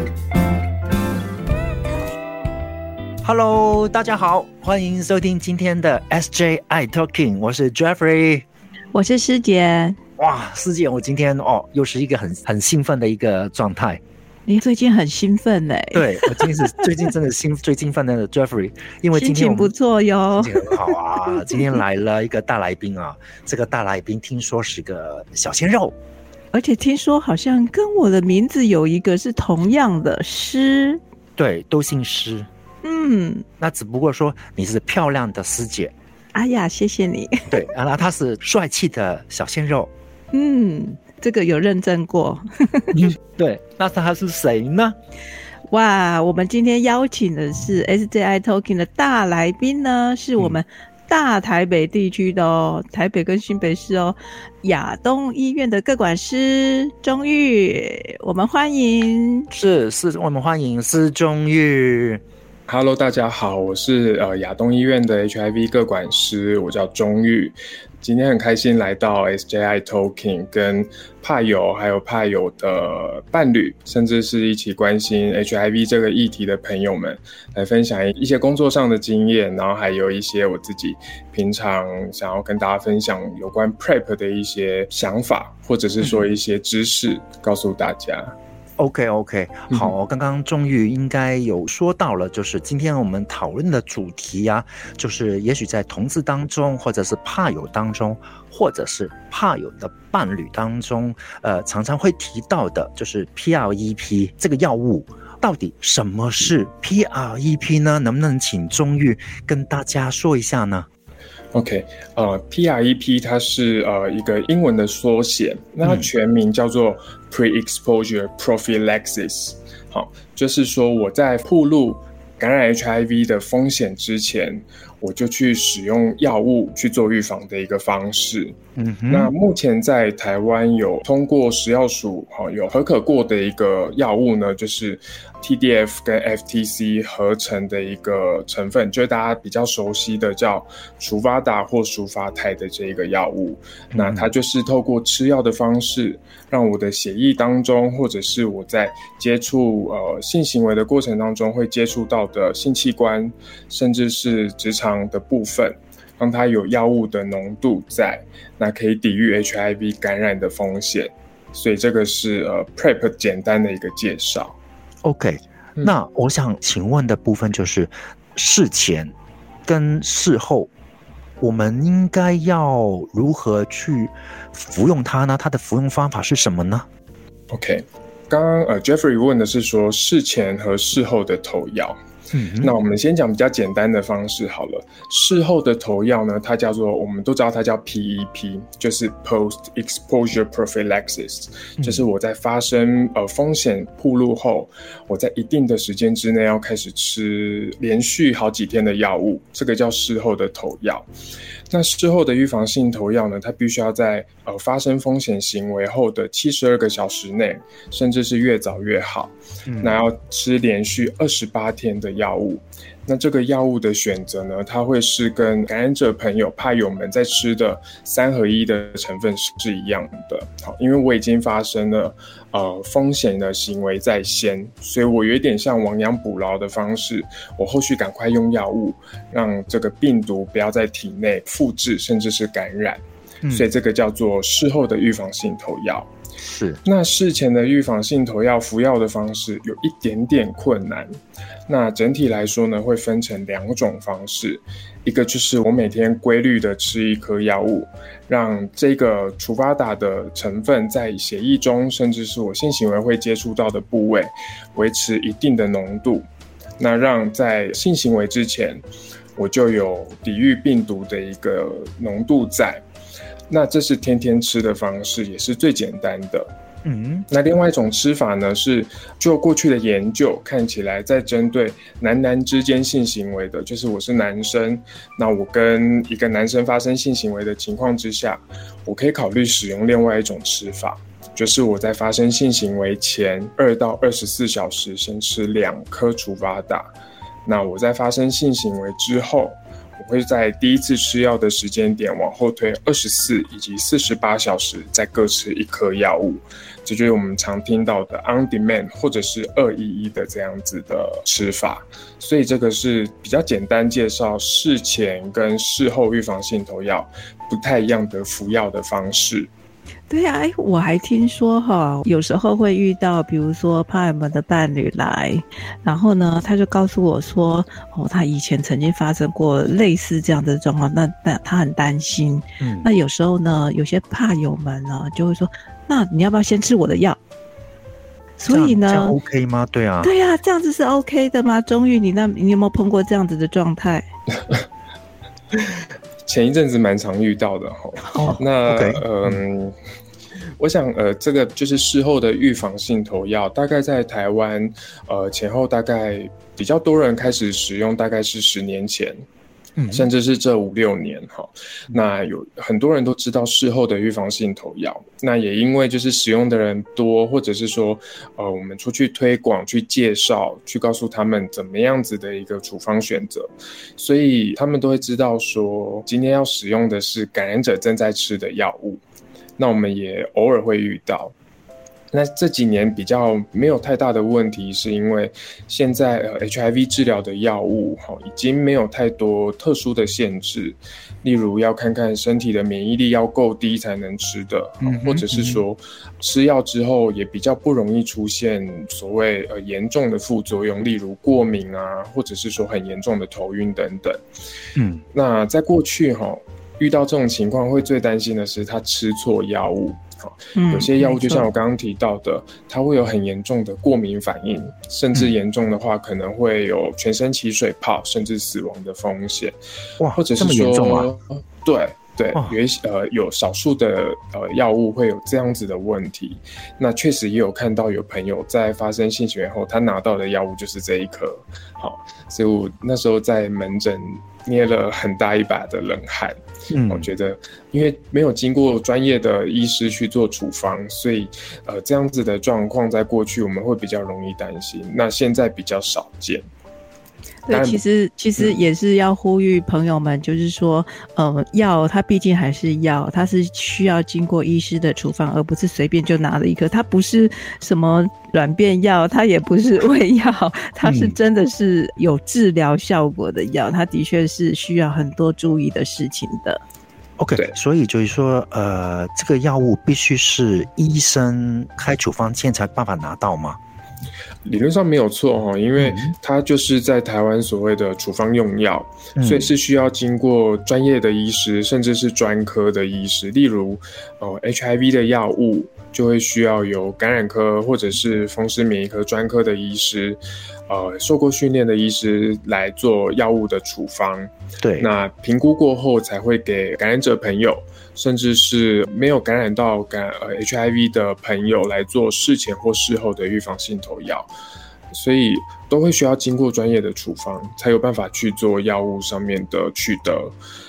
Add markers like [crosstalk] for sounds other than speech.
Hello，大家好，欢迎收听今天的 SJI Talking，我是 Jeffrey，我是师姐。哇，师姐，我今天哦，又是一个很很兴奋的一个状态。你最近很兴奋嘞？对，我今天是最近真的兴 [laughs] 最兴奋的 Jeffrey，因为今天心情不错哟，心情很好啊。今天来了一个大来宾啊，这个大来宾听说是个小鲜肉，而且听说好像跟我的名字有一个是同样的诗，对，都姓诗。嗯，那只不过说你是漂亮的师姐。哎呀，谢谢你。对，然后他是帅气的小鲜肉。嗯。这个有认证过，[laughs] 对，那他是谁呢？哇，我们今天邀请的是 SJI Talking 的大来宾呢，是我们大台北地区的哦，台北跟新北市哦，亚东医院的各管师钟玉，我们欢迎，是是，我们欢迎施钟玉。Hello，大家好，我是呃亚东医院的 HIV 各管师，我叫钟玉。今天很开心来到 SJI Talking，跟帕友还有帕友的伴侣，甚至是一起关心 HIV 这个议题的朋友们，来分享一些工作上的经验，然后还有一些我自己平常想要跟大家分享有关 PrEP 的一些想法，或者是说一些知识，告诉大家。OK OK，好，刚刚终于应该有说到了，就是今天我们讨论的主题呀，就是也许在同志当中，或者是怕友当中，或者是怕友的伴侣当中，呃，常常会提到的，就是 PREP 这个药物，到底什么是 PREP 呢？能不能请钟玉跟大家说一下呢？OK，呃，PREP 它是呃一个英文的缩写，那它全名叫做 Pre-exposure Prophylaxis。好，就是说我在暴露感染 HIV 的风险之前，我就去使用药物去做预防的一个方式。嗯，那目前在台湾有通过食药署哈有核可过的一个药物呢，就是。TDF 跟 FTC 合成的一个成分，就是大家比较熟悉的叫舒发达或舒发泰的这一个药物。那它就是透过吃药的方式，让我的血液当中，或者是我在接触呃性行为的过程当中会接触到的性器官，甚至是直肠的部分，让它有药物的浓度在，那可以抵御 HIV 感染的风险。所以这个是呃 PrEP 简单的一个介绍。OK，那我想请问的部分就是事前跟事后，我们应该要如何去服用它呢？它的服用方法是什么呢？OK，刚刚呃 Jeffrey 问的是说事前和事后的投药。那我们先讲比较简单的方式好了。事后的投药呢，它叫做我们都知道它叫 PEP，就是 Post Exposure Prophylaxis，就是我在发生呃风险暴露后，我在一定的时间之内要开始吃连续好几天的药物，这个叫事后的投药。那事后的预防性投药呢，它必须要在呃发生风险行为后的七十二个小时内，甚至是越早越好。那要吃连续二十八天的药物。那这个药物的选择呢，它会是跟感染者朋友、派友们在吃的三合一的成分是一样的。好，因为我已经发生了呃风险的行为在先，所以我有点像亡羊补牢的方式，我后续赶快用药物，让这个病毒不要在体内复制，甚至是感染。所以这个叫做事后的预防性投药。是，那事前的预防性投药服药的方式有一点点困难。那整体来说呢，会分成两种方式，一个就是我每天规律的吃一颗药物，让这个除发打的成分在血液中，甚至是我性行为会接触到的部位，维持一定的浓度。那让在性行为之前，我就有抵御病毒的一个浓度在。那这是天天吃的方式，也是最简单的。嗯，那另外一种吃法呢，是就过去的研究看起来，在针对男男之间性行为的，就是我是男生，那我跟一个男生发生性行为的情况之下，我可以考虑使用另外一种吃法，就是我在发生性行为前二到二十四小时先吃两颗除发打，那我在发生性行为之后。我会在第一次吃药的时间点往后推二十四以及四十八小时，再各吃一颗药物。这就是我们常听到的 on demand 或者是二一一的这样子的吃法。所以这个是比较简单介绍事前跟事后预防性投药不太一样的服药的方式。对呀，哎，我还听说哈，有时候会遇到，比如说帕尔们的伴侣来，然后呢，他就告诉我说，哦，他以前曾经发生过类似这样的状况，那那他很担心。嗯，那有时候呢，有些怕友们呢，就会说，那你要不要先吃我的药？所以呢，OK 吗？对啊，对呀，这样子是 OK 的吗？终于，你那，你有没有碰过这样子的状态？[laughs] 前一阵子蛮常遇到的哈，那嗯，我想呃，这个就是事后的预防性投药，大概在台湾呃前后大概比较多人开始使用，大概是十年前。甚至是这五六年哈，那有很多人都知道事后的预防性投药，那也因为就是使用的人多，或者是说，呃，我们出去推广、去介绍、去告诉他们怎么样子的一个处方选择，所以他们都会知道说，今天要使用的是感染者正在吃的药物，那我们也偶尔会遇到。那这几年比较没有太大的问题，是因为现在呃 HIV 治疗的药物哈已经没有太多特殊的限制，例如要看看身体的免疫力要够低才能吃的，或者是说吃药之后也比较不容易出现所谓呃严重的副作用，例如过敏啊，或者是说很严重的头晕等等。嗯，那在过去哈遇到这种情况会最担心的是他吃错药物。有些药物就像我刚刚提到的，它会有很严重的过敏反应，甚至严重的话可能会有全身起水泡，甚至死亡的风险。哇，或者是说，对对，有一些呃有少数的呃药物会有这样子的问题。那确实也有看到有朋友在发生性行为后，他拿到的药物就是这一颗。好，所以我那时候在门诊捏了很大一把的冷汗。嗯，我觉得，因为没有经过专业的医师去做处方，所以，呃，这样子的状况在过去我们会比较容易担心，那现在比较少见。对，其实其实也是要呼吁朋友们，就是说，呃，药它毕竟还是药，它是需要经过医师的处方，而不是随便就拿了一颗。它不是什么软便药，它也不是胃药，[laughs] 它是真的是有治疗效果的药。它的确是需要很多注意的事情的。OK，所以就是说，呃，这个药物必须是医生开处方签才办法拿到吗？理论上没有错哈，因为它就是在台湾所谓的处方用药，所以是需要经过专业的医师，甚至是专科的医师。例如，呃，HIV 的药物就会需要由感染科或者是风湿免疫科专科的医师，呃，受过训练的医师来做药物的处方。对，那评估过后才会给感染者朋友。甚至是没有感染到感呃 HIV 的朋友来做事前或事后的预防性投药，所以都会需要经过专业的处方，才有办法去做药物上面的取得。